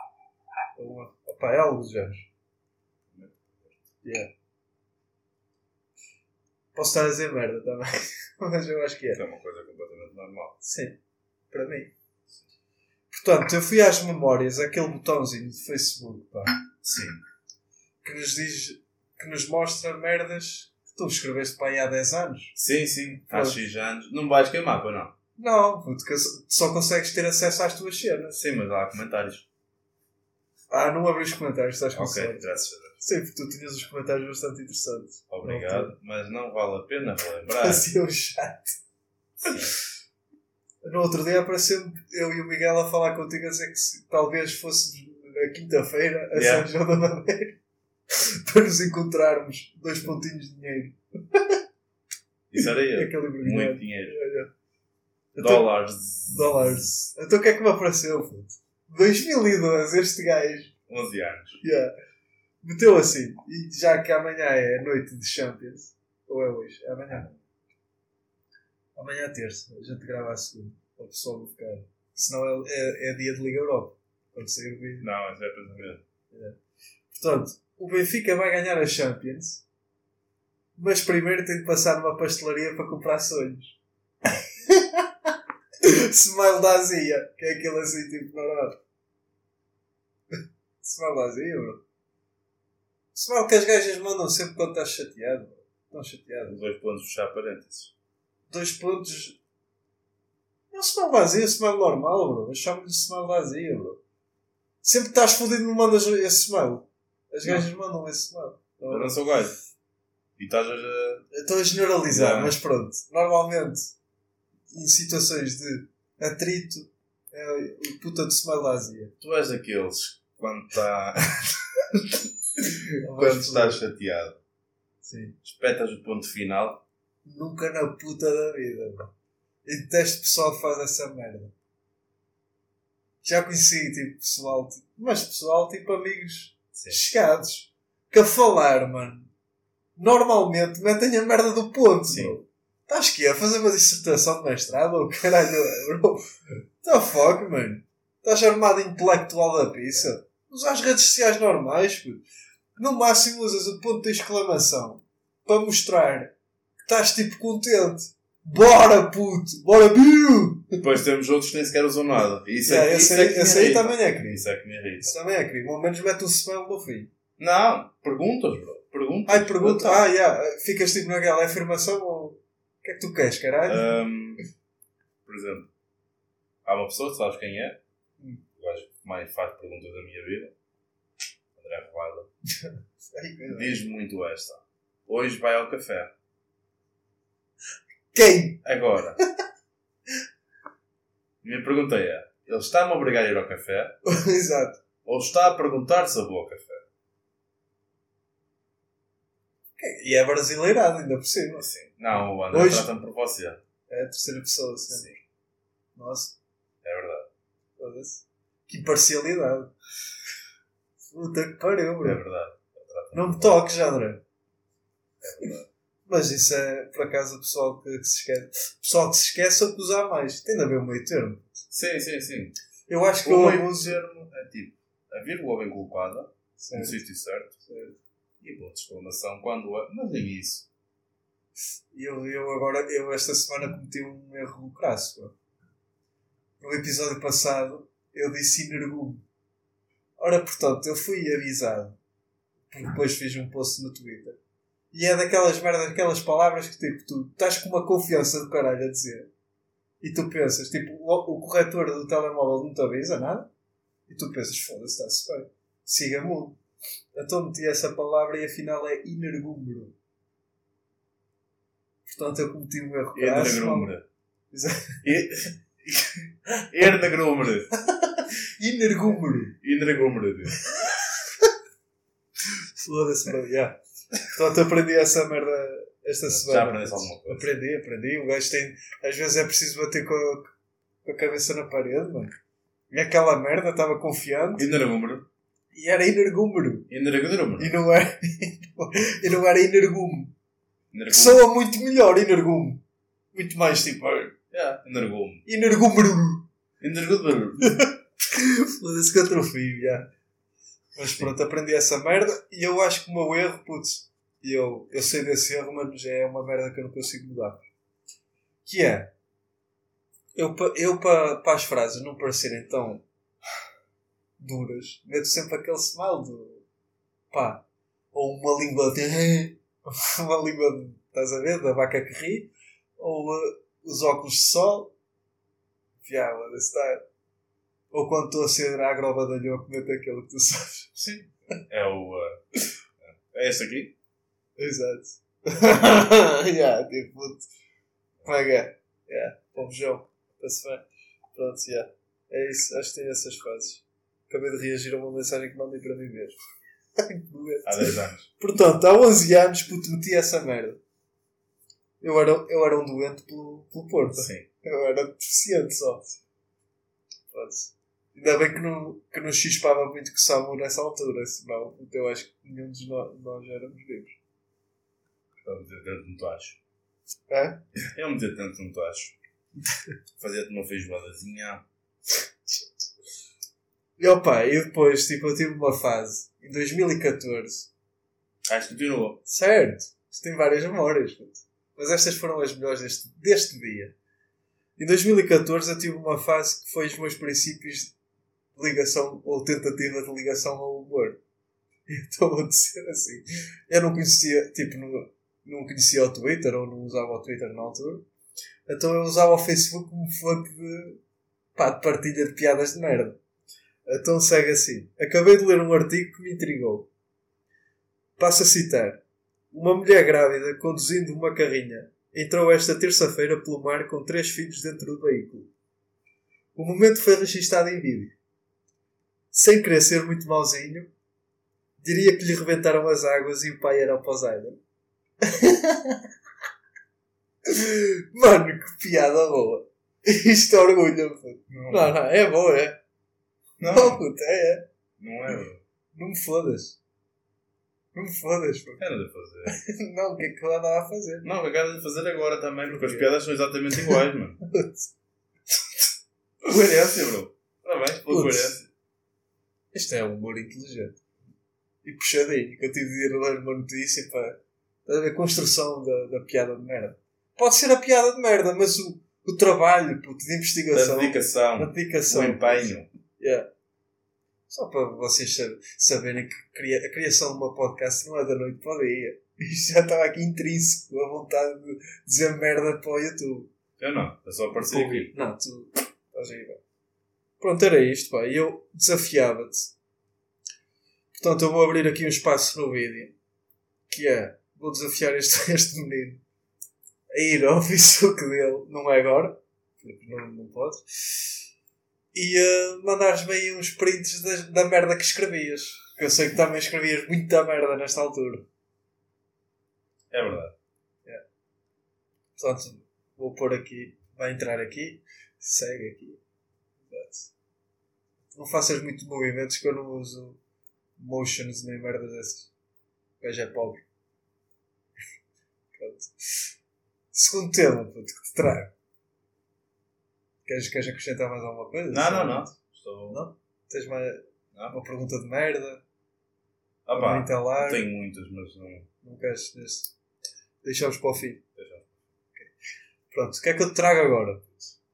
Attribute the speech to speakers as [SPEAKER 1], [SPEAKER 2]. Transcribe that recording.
[SPEAKER 1] Ou, opa, é algo do género. Yeah. Posso estar a dizer merda também, mas eu acho que é.
[SPEAKER 2] É uma coisa completamente normal.
[SPEAKER 1] Sim, para mim. Portanto, eu fui às memórias, aquele botãozinho de Facebook, pá,
[SPEAKER 2] Sim.
[SPEAKER 1] que nos diz, que nos mostra merdas que tu escreveste para aí há 10 anos.
[SPEAKER 2] Sim, sim. Há
[SPEAKER 1] Pronto.
[SPEAKER 2] X anos. Não vais queimar, pois não?
[SPEAKER 1] Não, puto, que só consegues ter acesso às tuas cenas.
[SPEAKER 2] Sim, mas há comentários.
[SPEAKER 1] Ah, não abri os comentários, estás com
[SPEAKER 2] Ok,
[SPEAKER 1] sorte.
[SPEAKER 2] graças a Deus.
[SPEAKER 1] Sim, porque tu tinhas os comentários bastante interessantes.
[SPEAKER 2] Obrigado. Mas não vale a pena relembrar.
[SPEAKER 1] Parecia chato.
[SPEAKER 2] Sim.
[SPEAKER 1] No outro dia apareceu eu e o Miguel a falar contigo a dizer que se, talvez fosse na quinta-feira a
[SPEAKER 2] Yeah.
[SPEAKER 1] São João da Madeira para nos encontrarmos dois pontinhos de dinheiro.
[SPEAKER 2] Isso era eu.
[SPEAKER 1] Aquele
[SPEAKER 2] Muito
[SPEAKER 1] brilhante.
[SPEAKER 2] dinheiro.
[SPEAKER 1] Então,
[SPEAKER 2] Dólares.
[SPEAKER 1] dólares. Então o que é que me apareceu? Puto? 2012, este gajo
[SPEAKER 2] 11 anos.
[SPEAKER 1] yeah, meteu assim. E já que amanhã é noite de Champions, ou é hoje? É amanhã. Amanhã é terça, a gente grava a segunda. Para o pessoal não ficar. Senão é, é, é dia de Liga Europa. Quando sair o vídeo.
[SPEAKER 2] Não, isso é pensamento.
[SPEAKER 1] Portanto, o Benfica vai ganhar a Champions, mas primeiro tem de passar numa pastelaria para comprar sonhos. Smile da Azia, que é aquele assim tipo normal. Smile da Azia, bro. Smile que as gajas mandam sempre quando estás chateado, bro. Estão chateadas.
[SPEAKER 2] Os dois pontos fechar parênteses.
[SPEAKER 1] Dois pontos. É um smile da Azia, smile normal, bro. Eu chamo-lhe smile da Azia, bro. Sempre que estás fodido, não mandas esse smile. As
[SPEAKER 2] Não.
[SPEAKER 1] gajas mandam esse smile.
[SPEAKER 2] Eu não sou gajo. E estás a.
[SPEAKER 1] Estou a generalizar,
[SPEAKER 2] Yeah.
[SPEAKER 1] mas pronto. Normalmente, em situações de atrito, é o puta de smile da Azia.
[SPEAKER 2] Tu és daqueles quando está. quando estás chateado.
[SPEAKER 1] Sim.
[SPEAKER 2] Espetas o ponto final.
[SPEAKER 1] Nunca na puta da vida, bro. Eu detesto pessoal que faz essa merda. Já conheci, tipo, pessoal, tipo, mas pessoal, tipo, amigos
[SPEAKER 2] Sim.
[SPEAKER 1] chegados, que a falar, mano, normalmente metem a merda do ponto,
[SPEAKER 2] Sim.
[SPEAKER 1] Estás que a fazer uma dissertação de mestrado ou caralho, bro? The fuck, mano? Estás armado intelectual da pizza? Usa as redes sociais normais, puto. No máximo usas o ponto de exclamação para mostrar estás tipo contente. Bora, puto! Bora, Bill!
[SPEAKER 2] Depois temos outros que nem sequer usam nada. Isso é,
[SPEAKER 1] esse
[SPEAKER 2] isso
[SPEAKER 1] aí-
[SPEAKER 2] é que
[SPEAKER 1] esse aí
[SPEAKER 2] irrita.
[SPEAKER 1] também é crime.
[SPEAKER 2] Isso é que me irrita.
[SPEAKER 1] Isso também é crime. Ao menos mete um smile no fim.
[SPEAKER 2] Não, perguntas, bro. Perguntas.
[SPEAKER 1] Ai, pergunta. Ah, yeah. Ficas tipo naquela é afirmação ou. O que é que tu queres, caralho?
[SPEAKER 2] Ahm, por exemplo, há uma pessoa, tu sabes quem é?
[SPEAKER 1] Hum.
[SPEAKER 2] O gajo que mais faz perguntas da minha vida. André Rolada.
[SPEAKER 1] Caralho.
[SPEAKER 2] Diz-me muito esta. Hoje vai ao café.
[SPEAKER 1] Quem?
[SPEAKER 2] Agora. Minha pergunta é: ele está-me a obrigar a ir ao café
[SPEAKER 1] Exato.
[SPEAKER 2] ou está a perguntar se eu vou ao café?
[SPEAKER 1] E é brasileirado, ainda por cima.
[SPEAKER 2] Sim. Não, o André
[SPEAKER 1] Hoje-
[SPEAKER 2] trata-me por você.
[SPEAKER 1] É a terceira pessoa, sempre.
[SPEAKER 2] Sim,
[SPEAKER 1] Nossa,
[SPEAKER 2] é verdade.
[SPEAKER 1] Que imparcialidade. Puta que pariu,
[SPEAKER 2] É
[SPEAKER 1] bro.
[SPEAKER 2] verdade.
[SPEAKER 1] Não me toques, André.
[SPEAKER 2] É verdade.
[SPEAKER 1] Mas isso é, por acaso, o pessoal que, que se esquece. O pessoal que se esquece é o que usar mais. Tem de haver um meio termo.
[SPEAKER 2] Sim, sim, sim.
[SPEAKER 1] Eu acho que
[SPEAKER 2] O meio termo é tipo a vírgula bem colocada, no sítio certo,
[SPEAKER 1] Certo.
[SPEAKER 2] e ponto de exclamação quando é. Mas nem isso.
[SPEAKER 1] Eu, eu agora, eu esta semana cometi um erro crasso. No episódio passado, eu disse energume. Ora, portanto, eu fui avisado. Porque depois fiz um post no Twitter. E é daquelas merdas, aquelas palavras que tipo, tu estás com uma confiança do caralho a dizer. E tu pensas, tipo, o, o corretor do telemóvel não te avisa nada. E tu pensas, foda-se, está-se bem. Siga mudo. Então meti essa palavra e afinal é energúmero. Portanto, eu cometi um erro.
[SPEAKER 2] Ernagrumre. Ernagrumre.
[SPEAKER 1] Energúmero.
[SPEAKER 2] Ernagrumre.
[SPEAKER 1] Foda-se. Yeah. Portanto, aprendi essa merda esta semana.
[SPEAKER 2] Já aprendeste alguma coisa?
[SPEAKER 1] Aprendi, aprendi. O gajo tem. Às vezes é preciso bater com a, com a cabeça na parede, mano. E aquela merda estava confiante
[SPEAKER 2] Ernagrumre.
[SPEAKER 1] e era energúmero.
[SPEAKER 2] Ernagrumre.
[SPEAKER 1] E não era. e não era energume. Que
[SPEAKER 2] Ernagrumre.
[SPEAKER 1] soa muito melhor, energume. Muito mais tipo.
[SPEAKER 2] Yeah.
[SPEAKER 1] Energúmero.
[SPEAKER 2] Ernagrumre.
[SPEAKER 1] Foda-se que atrofio, já. Mas pronto, aprendi essa merda e eu acho que o meu erro, putz, eu, eu sei desse erro, mas já é uma merda que eu não consigo mudar. Que é, eu, pa- eu para as frases não parecerem tão duras, meto sempre aquele smile do pá, ou uma língua de uma língua, de- estás a ver, da vaca que ri, ou uh, os óculos de sol, piada style. Ou quando estou a ser agrobadalhou, meto aquele que tu sabes.
[SPEAKER 2] Sim. É o. uh, é este aqui?
[SPEAKER 1] Exato. yeah, tipo, puto. Paga. Yeah, pobjão. Está-se bem. Pronto, yeah. É isso, acho que tem essas fases. Acabei de reagir a uma mensagem que mandei para mim mesmo. Que.
[SPEAKER 2] Há 10 anos.
[SPEAKER 1] Portanto, há 11 anos, puto, meti essa merda. Eu era, eu era um doente pelo, pelo Porto.
[SPEAKER 2] Sim.
[SPEAKER 1] Eu era deficiente só. Pronto. Ainda bem que não, que não chispava muito que Samu nessa altura, senão eu acho que nenhum de nós, nós éramos vivos.
[SPEAKER 2] Eu meter dentro de um tacho.
[SPEAKER 1] É?
[SPEAKER 2] Eu meter dentro de um tacho. Fazia-te uma feijoadazinha.
[SPEAKER 1] E opa, e depois, tipo, eu tive uma fase, em 2014,
[SPEAKER 2] Acho que continuou.
[SPEAKER 1] certo, isto tem várias memórias, mas estas foram as melhores deste, deste dia. Em 2014 eu tive uma fase que foi os meus princípios ligação, ou tentativa de ligação ao humor. Então vou dizer assim, eu não conhecia, tipo, não, não conhecia o Twitter, ou não usava o Twitter na altura, então eu usava o Facebook como fonte de, pá, de partilha de piadas de merda. Então segue assim. Acabei de ler um artigo que me intrigou. Passo a citar. Uma mulher grávida conduzindo uma carrinha entrou esta terça-feira pelo mar com três filhos dentro do veículo. O momento foi registado em vídeo. Sem querer ser muito mauzinho, diria que lhe rebentaram as águas e o pai era o Poseidon. Mano, que piada boa. Isto orgulha, puto.
[SPEAKER 2] Não,
[SPEAKER 1] Não, não, é boa, é. Não,
[SPEAKER 2] não,
[SPEAKER 1] puto, é, é.
[SPEAKER 2] não é.
[SPEAKER 1] Não me fodas. Não me fodas, pô.
[SPEAKER 2] Era de fazer.
[SPEAKER 1] Não, o que é que eu andava a fazer?
[SPEAKER 2] Não, eu acabo de fazer agora também, porque as piadas são exatamente iguais, mano. Coerência, bro. Parabéns pela coerência.
[SPEAKER 1] Isto é um humor inteligente. E puxadinho, que eu tive de ir ler uma notícia para. Estás a ver? Construção da, da piada de merda. Pode ser a piada de merda, mas o, o trabalho puto, de
[SPEAKER 2] Da
[SPEAKER 1] investigação.
[SPEAKER 2] dedicação,
[SPEAKER 1] a dedicação.
[SPEAKER 2] o empenho.
[SPEAKER 1] Yeah. Só para vocês sa- saberem que a criação de uma podcast não é da noite para o dia. Isto já estava aqui intrínseco, a vontade de dizer merda para o YouTube.
[SPEAKER 2] Eu não, eu só apareci aqui.
[SPEAKER 1] Não, tu estás aí, bem. Pronto, era isto, pá. E eu desafiava-te. Portanto, eu vou abrir aqui um espaço no vídeo. Que é, vou desafiar este, este menino a ir ao Facebook dele. Não é agora, porque não, não pode. E uh, mandares-me aí uns prints da, da merda que escrevias. Que eu sei que também escrevias muita merda nesta altura.
[SPEAKER 2] É verdade.
[SPEAKER 1] Portanto, vou pôr aqui, vai entrar aqui, segue aqui. Não faças muito movimentos que eu não uso motions nem merdas dessas. O gajo é pobre. Pronto. Segundo tema, puto, que te trago. Queres, queres acrescentar mais alguma coisa?
[SPEAKER 2] Não, não, não. Estou...
[SPEAKER 1] Não? Tens mais
[SPEAKER 2] Não.
[SPEAKER 1] uma pergunta de merda?
[SPEAKER 2] Ah, pá,
[SPEAKER 1] alarme?
[SPEAKER 2] tenho muitas, mas não.
[SPEAKER 1] Não queres desse? deixamos para o fim?
[SPEAKER 2] Deixa.
[SPEAKER 1] Pronto, o que é que eu te trago agora?